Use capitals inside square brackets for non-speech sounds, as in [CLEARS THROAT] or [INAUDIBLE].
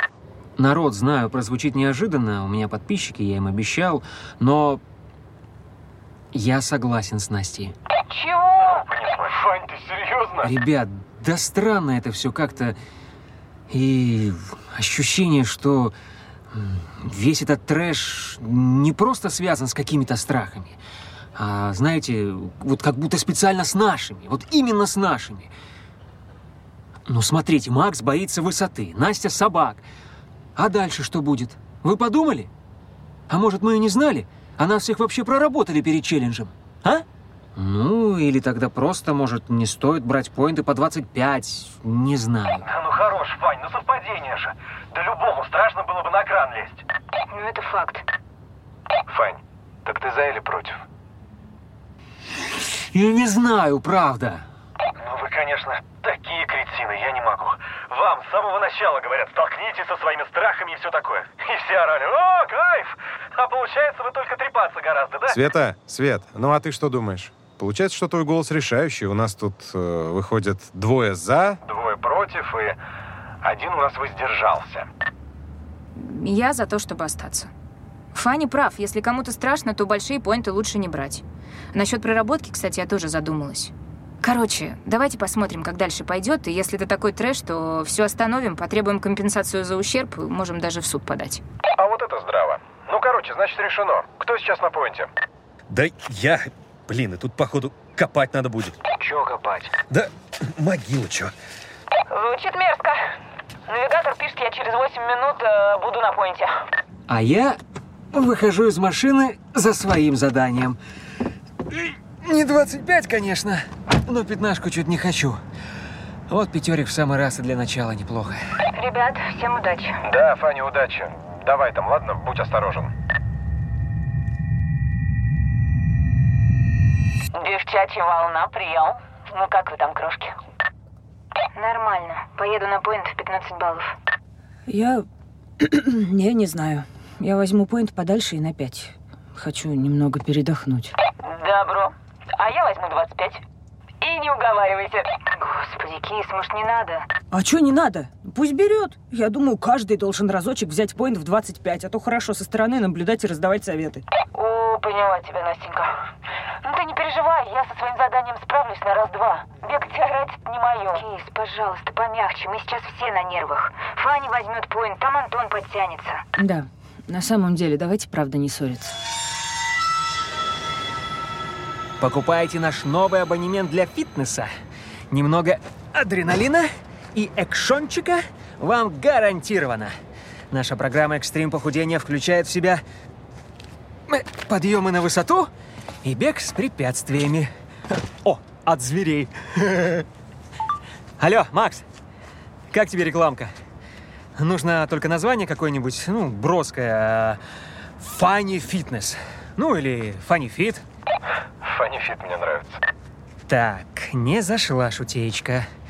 Народ, знаю, прозвучит неожиданно, у меня подписчики, я им обещал, но я согласен с Настей. Чего? Фань, ты серьезно? Ребят, да странно это все как-то. И ощущение, что м, весь этот трэш не просто связан с какими-то страхами, а, знаете, вот как будто специально с нашими, вот именно с нашими. Ну, смотрите, Макс боится высоты, Настя собак. А дальше что будет? Вы подумали? А может, мы и не знали? А нас всех вообще проработали перед челленджем, а? Ну, или тогда просто, может, не стоит брать поинты по 25, не знаю. Да ну хорош, Фань, ну совпадение же. Да любому страшно было бы на кран лезть. Ну, это факт. Фань, так ты за или против? Я не знаю, правда. Ну вы, конечно, такие кретины, я не могу. Вам с самого начала говорят, столкнитесь со своими страхами и все такое. И все орали, о, кайф! А получается, вы только трепаться гораздо, да? Света, Свет, ну а ты что думаешь? Получается, что твой голос решающий. У нас тут э, выходит двое за. Двое против, и один у нас воздержался. Я за то, чтобы остаться. Фанни прав, если кому-то страшно, то большие поинты лучше не брать. Насчет проработки, кстати, я тоже задумалась. Короче, давайте посмотрим, как дальше пойдет, и если это такой трэш, то все остановим, потребуем компенсацию за ущерб, можем даже в суд подать. А вот это здраво. Ну, короче, значит, решено. Кто сейчас на поинте? Да я... Блин, и тут, походу, копать надо будет. Чё копать? Да могилу чё. Звучит мерзко. Навигатор пишет, я через 8 минут э, буду на поинте. А я выхожу из машины за своим заданием. Не 25, конечно, но пятнашку чуть не хочу. Вот пятерик в самый раз и для начала неплохо. Ребят, всем удачи. Да, Фаня, удачи. Давай там, ладно? Будь осторожен. Девчачья волна, прием. Ну как вы там, крошки? Нормально. Поеду на поинт в 15 баллов. Я... [CLEARS THROAT] Я не знаю. Я возьму поинт подальше и на 5. Хочу немного передохнуть. Добро. А я возьму 25. И не уговаривайте. Господи, Кис, может, не надо? А чё не надо? Пусть берет. Я думаю, каждый должен разочек взять поинт в 25, а то хорошо со стороны наблюдать и раздавать советы. О, поняла тебя, Настенька. Ну ты не переживай, я со своим заданием справлюсь на раз-два. Бегать и орать это не мое. Кис, пожалуйста, помягче, мы сейчас все на нервах. Фанни возьмет поинт, там Антон подтянется. Да, на самом деле, давайте правда не ссориться. Покупайте наш новый абонемент для фитнеса. Немного адреналина и экшончика, вам гарантировано. Наша программа «Экстрим похудения» включает в себя э, подъемы на высоту и бег с препятствиями. О, от зверей. Алло, Макс, как тебе рекламка? Нужно только название какое-нибудь, ну, броское. Фанни Фитнес. Ну, или Фанни Фит. Фанни Фит мне нравится. Так, не зашла шутеечка.